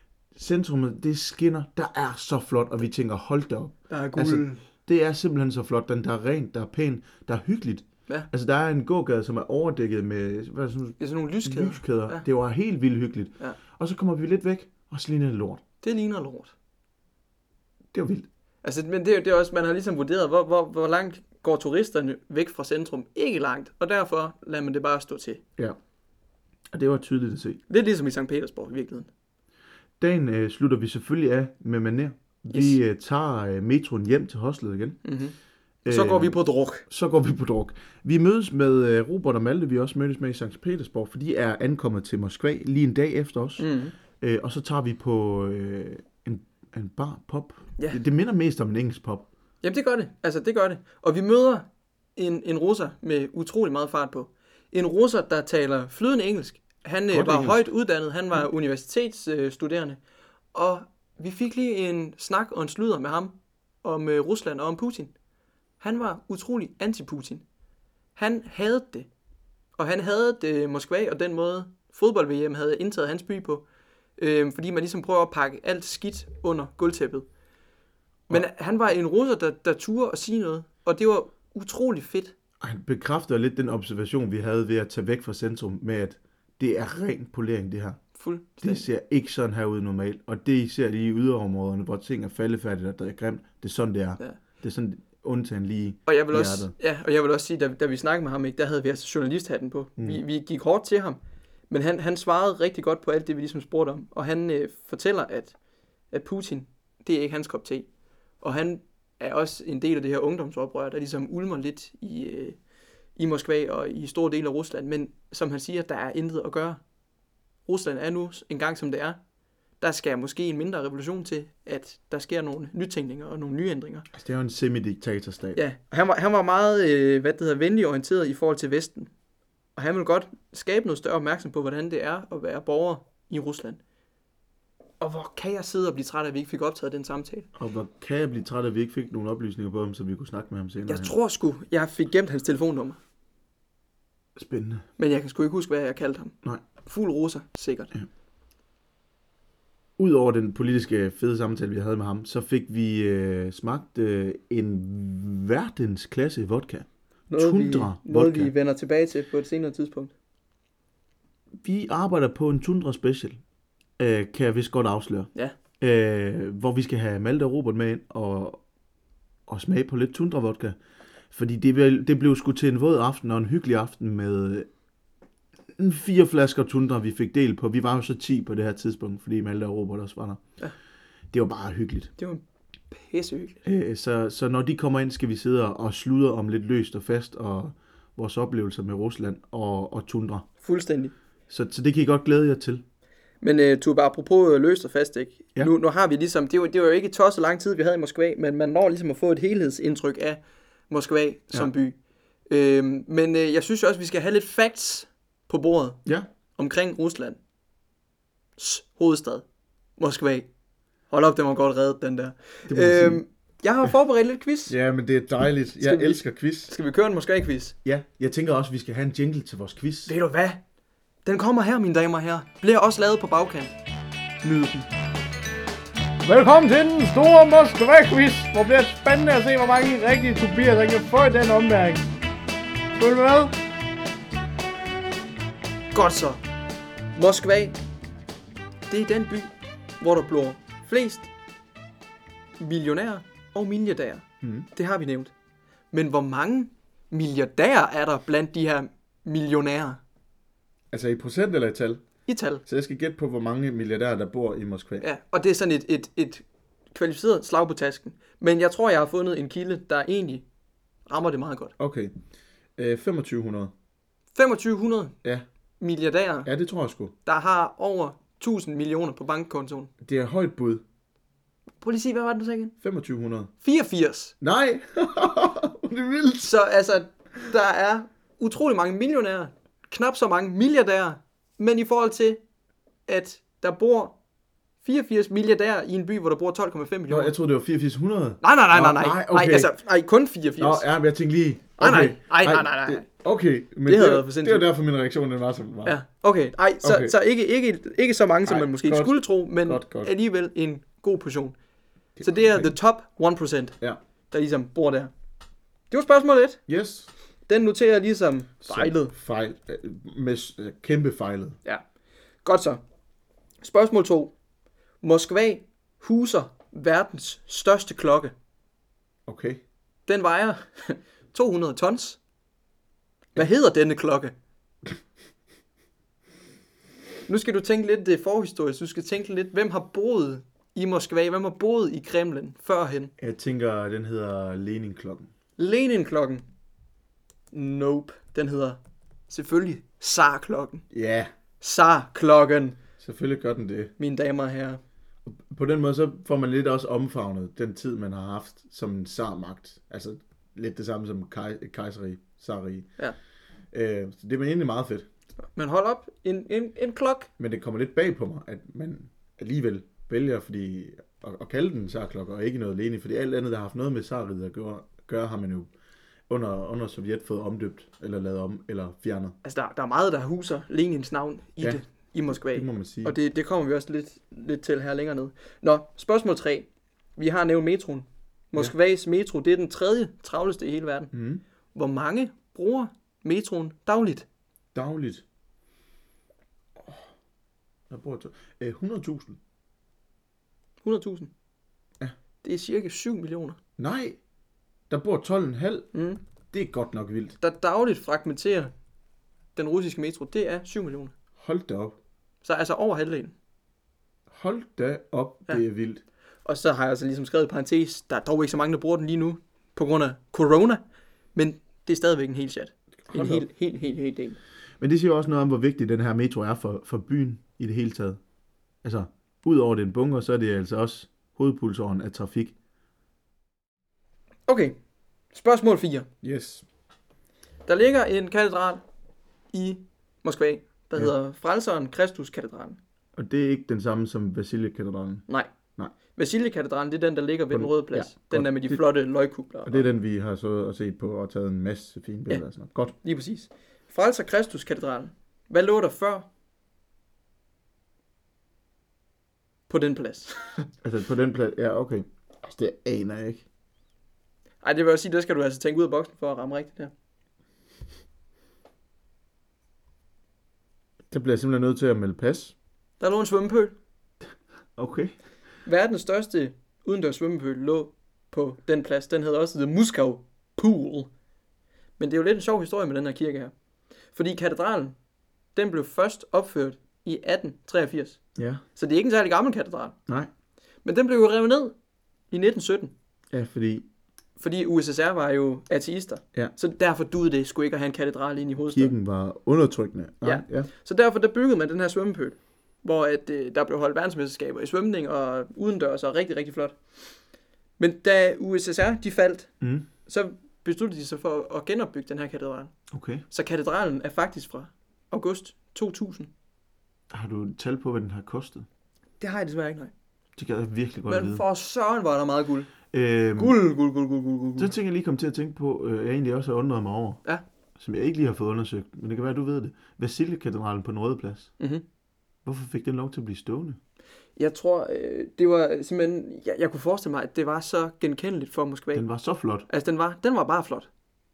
Centrummet, det skinner, der er så flot, og vi tænker, hold da op. Der er guld. Altså, det er simpelthen så flot. Den der er rent, der er pæn, der er hyggeligt. Ja. Altså, der er en gågade, som er overdækket med hvad er det, sådan, det er sådan nogle lyskæder. nogle lyskæder. Ja. Ja. Det var helt vildt hyggeligt. Ja. Og så kommer vi lidt væk, og så ligner det lort. Det ligner lort. Det var vildt. Altså, men det, er jo- det er også, man har ligesom vurderet, hvor, hvor, hvor langt går turisterne væk fra centrum. Ikke langt, og derfor lader man det bare stå til. Ja. Og det var tydeligt at se. Lidt ligesom i St. Petersborg i virkeligheden. Dagen øh, slutter vi selvfølgelig af med maner. Vi øh, tager øh, metroen hjem til hostlet igen. Øh, Mm-hmm. Så går vi på druk. Så går vi på druk. Vi mødes med øh, Robert og Malte, vi også mødtes med i St. Petersborg, for de er ankommet til Moskva lige en dag efter os. Mm-hmm. Øh, og så tager vi på øh, en, en bar pop. Ja. Det, det minder mest om en engelsk pop. Jamen, det gør det. Altså, det gør det. Og vi møder en, en russer med utrolig meget fart på. En russer, der taler flydende engelsk. Han øh, Godt var engelsk. højt uddannet. Han var universitetsstuderende. og vi fik lige en snak og en sludder med ham om øh, Rusland og om Putin. Han var utrolig anti-Putin. Han havde det. Og han havde øh, Moskva og den måde, fodbold-VM havde indtaget hans by på. Øh, fordi man ligesom prøver at pakke alt skidt under gulvtæppet. Men han var en russer, der, der turde at sige noget, og det var utrolig fedt. Og han bekræfter lidt den observation, vi havde ved at tage væk fra centrum, med at det er ren polering, det her. Det Fuldstændig. ser ikke sådan her ud normalt. Og det ser de i yderområderne, hvor ting er faldefærdigt og der er grimt. Det er sådan, det er. Ja. Ja. Det er sådan, undtagen lige. Og jeg vil også, Hjertet. ja, og jeg vil også sige, da, da vi snakkede med ham, ikke, der havde vi altså journalisthatten på. Mm. Vi, vi gik hårdt til ham, men han, han svarede rigtig godt på alt det, vi ligesom spurgte om. Og han øh, fortæller, at, at Putin, det er ikke hans kop te. Og han er også en del af det her ungdomsoprør, der ligesom ulmer lidt i, øh, i Moskva og i store dele af Rusland. Men som han siger, der er intet at gøre. Rusland er nu engang som det er. Der skal måske en mindre revolution til, at der sker nogle nytænkninger og nogle nyændringer. Altså, det er jo en semidiktatorstat. Ja, og han var, han var meget, øh, hvad det hedder, venlig orienteret i forhold til Vesten. Og han ville godt skabe noget større opmærksomhed på, hvordan det er at være borger i Rusland. Og hvor kan jeg sidde og blive træt af, at vi ikke fik optaget den samtale? Og hvor kan jeg blive træt af, at vi ikke fik nogle oplysninger på ham, så vi kunne snakke med ham senere. Jeg hen? tror sgu, jeg fik gemt hans telefonnummer. Spændende. Men jeg kan sgu ikke huske, hvad jeg kaldte ham. Nej. Fuld rosa, sikkert. Udover den politiske fede samtale, vi havde med ham, så fik vi øh, smagt øh, en verdensklasse vodka. Noget, Tundra vi, noget vodka. vi vender tilbage til på et senere tidspunkt. Vi arbejder på en Tundra Special, øh, kan jeg vist godt afsløre. Ja. Øh, hvor vi skal have Malte og Robert med ind og, og smage på lidt Tundra Vodka. Fordi det, vil- det blev sgu til en våd aften og en hyggelig aften med øh, fire flasker Tundra, vi fik del på. Vi var jo så 10 på det her tidspunkt, fordi Malte og Robert også var der. Ja. Det var bare hyggeligt. Det var pissehyggeligt. Øh, så, så når de kommer ind, skal vi sidde og og sludre om lidt løst og fast og vores oplevelser med Rusland og, og Tundra. Fuldstændig. Så, så det kan I godt glæde jer til. Men øh, Tube, apropos øh, løst og fast, ikke? Ja. Ja. Nu, nu har vi ligesom, det var, det var jo ikke tosset lang tid, vi havde i Moskva, men man når ligesom at få et helhedsindtryk af Moskva som by. Øhm, men øh, jeg synes jo også, vi skal have lidt facts på bordet Ja, omkring Ruslands hovedstad, Moskva. Hold op, den var godt reddet, den der. må man Øhm, jeg har forberedt lidt quiz. Ja, men det er dejligt. Jeg vi- elsker quiz. Skal vi køre en Moskva-quiz? Ja, jeg tænker også, at vi skal have en jingle til vores quiz. Ved du hvad? Den kommer her, mine damer og herrer. Bliver også lavet på bagkant. Nyd den. Velkommen til den store Moskva-quiz, hvor bliver det spændende at se, hvor mange rigtige Tobias der kan få i den ombæring. Følg med. Godt så. Moskva. Det er den by, hvor der bliver flest millionærer og milliardærer. Mm. Det har vi nævnt. Men hvor mange milliardærer er der blandt de her millionærer Altså i procent eller i tal? i tal? Så jeg skal gætte på, hvor mange milliardærer, der bor i Moskva. Ja, og det er sådan et, et, et kvalificeret slag på tasken. Men jeg tror, jeg har fundet en kilde, der egentlig rammer det meget godt. Okay. Øh, 2500. 2500 Ja. milliardærer, ja, det tror jeg sgu. der har over 1000 millioner på bankkontoen. Det er højt bud. Prøv lige at sige, hvad var det, du sagde igen? 2500. 84. Nej! det er vildt. Så altså, der er utrolig mange millionærer, knap så mange milliardærer, men i forhold til, at der bor 84 milliardærer i en by, hvor der bor 12,5 Nå, millioner. jeg troede, det var 8400. Nej, nej, nej, nej, Nå, nej. nej, Nej, okay. altså, nej, kun 84. Nå, ja, men jeg tænkte lige... Nej, nej. Ej, nej, nej, nej. det- Okay, men Det det, havde været for det, det sindssygt. var derfor, min reaktion den var, som den var. Ja, okay. Ej, så, okay. Okay. så ikke, ikke, ikke så mange, som Ej, man måske godt. skulle tro, men Godt, godt. alligevel en god portion. Så det er the top 1%, ja. der ligesom bor der. Det var spørgsmål 1. Yes. Den noterer jeg ligesom Så fejlet. Fejl. øh, Med s- øh, kæmpe fejlet. Ja. Godt så. Spørgsmål 2. Moskva huser verdens største klokke. Okay. Den vejer 200 tons. Hvad hedder denne klokke? Nu skal du tænke lidt det forhistorisk. Du skal tænke lidt, hvem har boet i Moskva? Hvem har boet i Kremlen førhen? Jeg tænker, den hedder Lenin-klokken. Lenin-klokken? Nope. Den hedder selvfølgelig Tsar-klokken. Ja, yeah, Tsar-klokken, selvfølgelig gør den det. mine damer og herrer. På den måde, så får man lidt også omfavnet den tid, man har haft som en tsarmagt. Altså lidt det samme som kaj- kejseri, tsarrige. Ja. Øh, så det er egentlig meget fedt. Men hold op, en, en, en klok. Men det kommer lidt bag på mig, at man alligevel vælger fordi, at, at kalde den tsarklokke, og ikke noget Lenin, fordi alt andet, der har haft noget med tsarriget at gøre, gør, har man jo under, under Sovjet fået omdøbt, eller lavet om, eller fjernet. Altså, der, der er meget, der huser Lenins navn i ja, Ja, det, i Moskva. Det må man sige. Og det, det kommer vi også lidt, lidt til her længere ned. Nå, spørgsmål 3. Vi har nævnt metroen. Moskvas ja. metro, det er den tredje travleste i hele verden. Mhm. Hvor mange bruger metroen dagligt? Dagligt. Åh, Der bor to- øh, 100.000. 100.000? Ja. Det er cirka 7 millioner. Nej, der bor 12,5. Mm. Det er godt nok vildt. Der dagligt fragmenterer den russiske metro, det er 7 millioner. Hold da op. Så altså over halvdelen. Hold da op, ja. det er vildt. Og så har jeg altså ligesom skrevet i parentes, der er dog ikke så mange, der bruger den lige nu, på grund af corona, men det er stadigvæk en hel chat. En Hold da helt, helt, helt, helt del. Men det siger jo også noget om, hvor vigtig den her metro er for, for byen i det hele taget. Altså, udover den bunker, så er det altså også hovedpulsåren af trafik. Okay, spørgsmål 4. Yes. Der ligger en katedral i Moskva, der ja. hedder Frelseren Kristus Katedralen. Og det er ikke den samme som Vasiljekatedralen. Nej. Nej. Vasiljekatedralen, det er den, der ligger ved den den- røde plads. ja, Ja, godt. den der med de Det- flotte løgkugler. Og det er den, vi har så og set på og taget en masse fine billeder Ja. af. Sådan. noget. Godt. Lige præcis. Frelser Kristus Katedralen. Hvad lå der før? På på den plads. Altså på den plads, ja okay. Altså det aner jeg ikke. Ej, det vil også sige, der skal du altså tænke ud af boksen for at ramme rigtigt der. Det bliver jeg simpelthen nødt til at melde pas. Der lå en svømmepøl. Okay. Verdens største udendørs svømmepøl lå på den plads. Den hed også The Muscow Pool. Men det er jo lidt en sjov historie med den her kirke her. Fordi katedralen, den blev først opført i 1883. Ja, Så det er ikke en særlig gammel katedral. nej. Men den blev jo revet ned i 1917. Ja, fordi Fordi USSR var jo ateister. Ja. Så derfor duede det sgu ikke at have en katedral ind i hovedstaden. kirken var undertrykkende. Nej, Ja. ja. Så derfor der byggede man den her svømmepøl, hvor at, øh, der blev holdt verdensmesterskaber i svømning og udendørs og rigtig, rigtig flot. Men da USSR de faldt, Mm. så besluttede de sig for at genopbygge den her katedral. Okay. Så katedralen er faktisk fra august 2000. Har du et tal på, hvad den har kostet? Det har jeg desværre ikke, nej. Det gad jeg virkelig godt at Men vide. for søren var der meget guld. Øhm, Guld, guld, guld, guld, guld, guld. Så tænker jeg lige kom til at tænke på, øh, jeg egentlig også har undret mig over, Ja. som jeg ikke lige har fået undersøgt, men det kan være, du ved det. Vasiljekatedralen på den røde plads. Mhm. Hvorfor fik den lov til at blive stående? Jeg tror, øh, det var simpelthen... Jeg, jeg kunne forestille mig, at det var så genkendeligt for Moskva. Den var så flot. Altså, den var, den var bare flot.